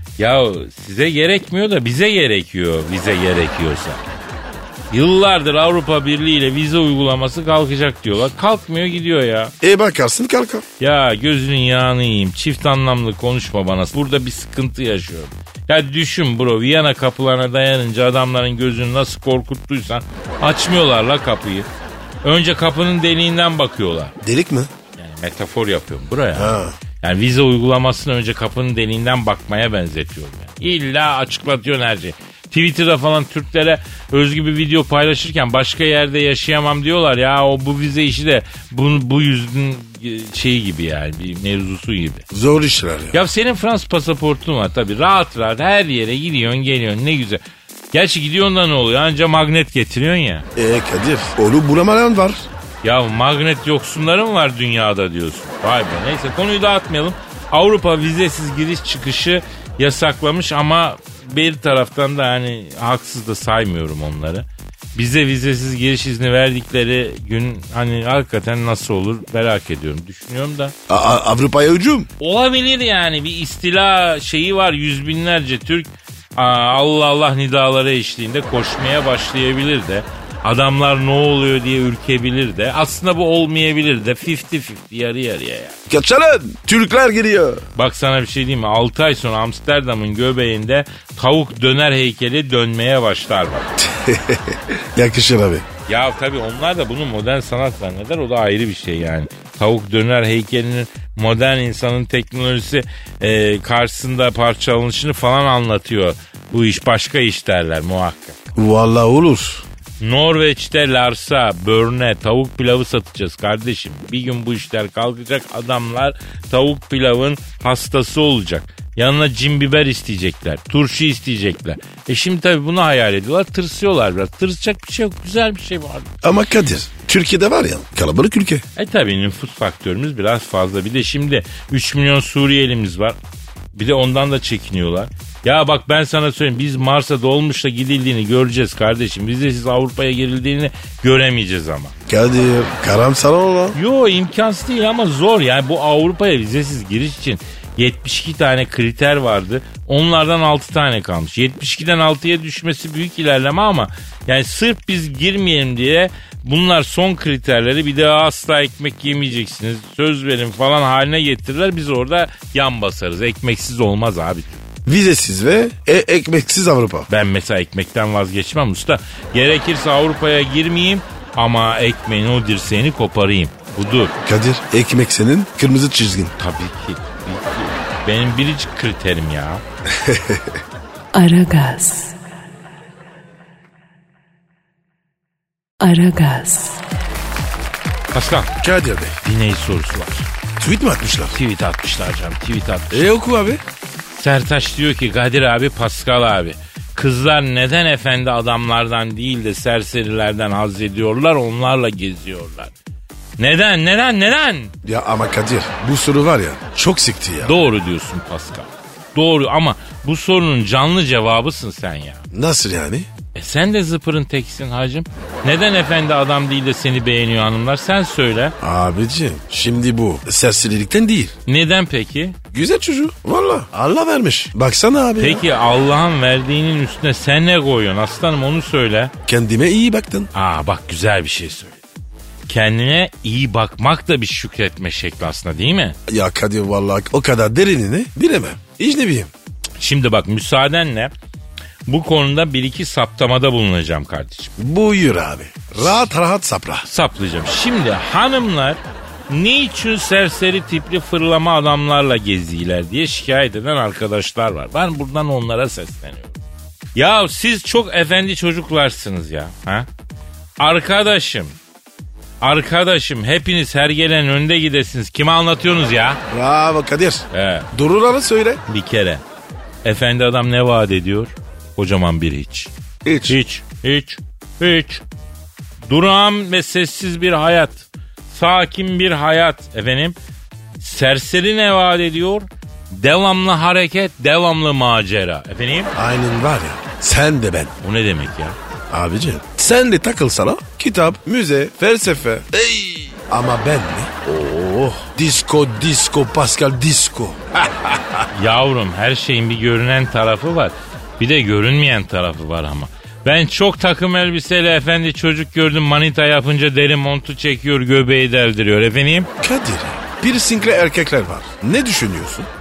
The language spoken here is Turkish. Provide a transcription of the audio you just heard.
Ya size gerekmiyor da bize gerekiyor vize gerekiyorsa. Yıllardır Avrupa Birliği ile vize uygulaması kalkacak diyorlar. Kalkmıyor gidiyor ya. E bakarsın kalkar. Ya gözünün yağını yiyeyim. Çift anlamlı konuşma bana. Burada bir sıkıntı yaşıyorum. Ya düşün bro Viyana kapılarına dayanınca adamların gözünü nasıl korkuttuysan açmıyorlar la kapıyı. Önce kapının deliğinden bakıyorlar. Delik mi? Yani metafor yapıyorum buraya. Ha. Yani vize uygulamasını önce kapının deliğinden bakmaya benzetiyorum. Yani. İlla açıklatıyorsun her şeyi. Twitter'da falan Türklere özgü bir video paylaşırken başka yerde yaşayamam diyorlar. Ya o bu vize işi de bu, bu yüzün e, şeyi gibi yani bir mevzusu gibi. Zor işler ya. Ya senin Frans pasaportun var tabii rahat rahat her yere gidiyorsun geliyorsun ne güzel. Gerçi gidiyorsun da ne oluyor anca magnet getiriyorsun ya. E Kadir. Oğlu bulamayan var. Ya magnet yoksunları mı var dünyada diyorsun? Vay be neyse konuyu dağıtmayalım. Avrupa vizesiz giriş çıkışı yasaklamış ama bir taraftan da hani haksız da saymıyorum onları. Bize vizesiz giriş izni verdikleri gün hani hakikaten nasıl olur merak ediyorum. Düşünüyorum da. A- A- Avrupa'ya hücum. Olabilir yani bir istila şeyi var yüz binlerce Türk Aa, Allah Allah nidaları eşliğinde koşmaya başlayabilir de. Adamlar ne oluyor diye ürkebilir de. Aslında bu olmayabilir de. 50-50 yarı yarıya ya. Kaçalım. Türkler geliyor. Bak sana bir şey diyeyim mi? 6 ay sonra Amsterdam'ın göbeğinde tavuk döner heykeli dönmeye başlar bak. Yakışır abi. Ya tabii onlar da bunu modern sanat zanneder. O da ayrı bir şey yani. Tavuk döner heykelinin modern insanın teknolojisi e, karşısında parçalanışını falan anlatıyor. Bu iş başka iş derler muhakkak. Vallahi olur. Norveç'te Lars'a, Börne tavuk pilavı satacağız kardeşim. Bir gün bu işler kalkacak adamlar tavuk pilavın hastası olacak. Yanına cin biber isteyecekler, turşu isteyecekler. E şimdi tabii bunu hayal ediyorlar, tırsıyorlar biraz. Tırsacak bir şey yok, güzel bir şey var. Ama Kadir Türkiye'de var ya kalabalık ülke. E tabii nüfus faktörümüz biraz fazla. Bir de şimdi 3 milyon Suriyelimiz var. Bir de ondan da çekiniyorlar. Ya bak ben sana söyleyeyim biz Mars'a dolmuşla gidildiğini göreceğiz kardeşim. Biz de siz Avrupa'ya girildiğini göremeyeceğiz ama. Kadir karamsar olma. Yo imkansız değil ama zor. Yani bu Avrupa'ya vizesiz giriş için 72 tane kriter vardı. Onlardan 6 tane kalmış. 72'den 6'ya düşmesi büyük ilerleme ama yani sırf biz girmeyelim diye bunlar son kriterleri bir daha asla ekmek yemeyeceksiniz söz verin falan haline getirirler. Biz orada yan basarız. Ekmeksiz olmaz abi. Vizesiz ve e- ekmeksiz Avrupa. Ben mesela ekmekten vazgeçmem usta. Gerekirse Avrupa'ya girmeyeyim ama ekmeğin o dirseğini koparayım. Budur. Kadir ekmek senin kırmızı çizgin. Tabii ki. tabii ki. Benim biricik kriterim ya. Aragaz. Aragaz. Pascal Kadir Bey dinleyici sorusu var. tweet mi atmışlar? Tweet atmışlar canım tweet atmış. E oku abi. Sertaç diyor ki Kadir abi Pascal abi. Kızlar neden efendi adamlardan değil de serserilerden haz ediyorlar onlarla geziyorlar. Neden neden neden? Ya ama Kadir bu soru var ya çok sikti ya. Doğru diyorsun Pascal. Doğru ama bu sorunun canlı cevabısın sen ya. Nasıl yani? E sen de zıpırın teksin hacım. Neden efendi adam değil de seni beğeniyor hanımlar sen söyle. Abicim şimdi bu serserilikten değil. Neden peki? Güzel çocuğu valla. Allah vermiş. Baksana abi ya. Peki Allah'ın verdiğinin üstüne sen ne koyuyorsun aslanım onu söyle. Kendime iyi baktın. Aa bak güzel bir şey söyle. Kendine iyi bakmak da bir şükretme şekli aslında değil mi? Ya Kadir valla o kadar derinini bilemem. İcnebiyim. Şimdi bak müsaadenle bu konuda bir iki saptamada bulunacağım kardeşim. Buyur abi. Rahat rahat sapra. Saplayacağım. Şimdi hanımlar niçin serseri tipli fırlama adamlarla geziyorlar diye şikayet eden arkadaşlar var. Ben buradan onlara sesleniyorum. Ya siz çok efendi çocuklarsınız ya. Ha? Arkadaşım. Arkadaşım hepiniz her gelen önde gidesiniz. Kime anlatıyorsunuz ya? Bravo Kadir. He. Doğruları söyle. Bir kere. Efendi adam ne vaat ediyor? Kocaman bir hiç. Hiç. Hiç. Hiç. Hiç. Durağan ve sessiz bir hayat. Sakin bir hayat efendim. Serseri ne vaat ediyor? Devamlı hareket, devamlı macera. Efendim? Aynen var ya. Sen de ben. O ne demek ya? Abicim. Sen de takılsana. Kitap, müze, felsefe. Ey. Ama ben ne? Oh. Disco, disco, Pascal disco. Yavrum her şeyin bir görünen tarafı var. Bir de görünmeyen tarafı var ama. Ben çok takım elbiseyle efendi çocuk gördüm manita yapınca deri montu çekiyor göbeği deldiriyor efendim. Kadir. Piercingli erkekler var. Ne düşünüyorsun?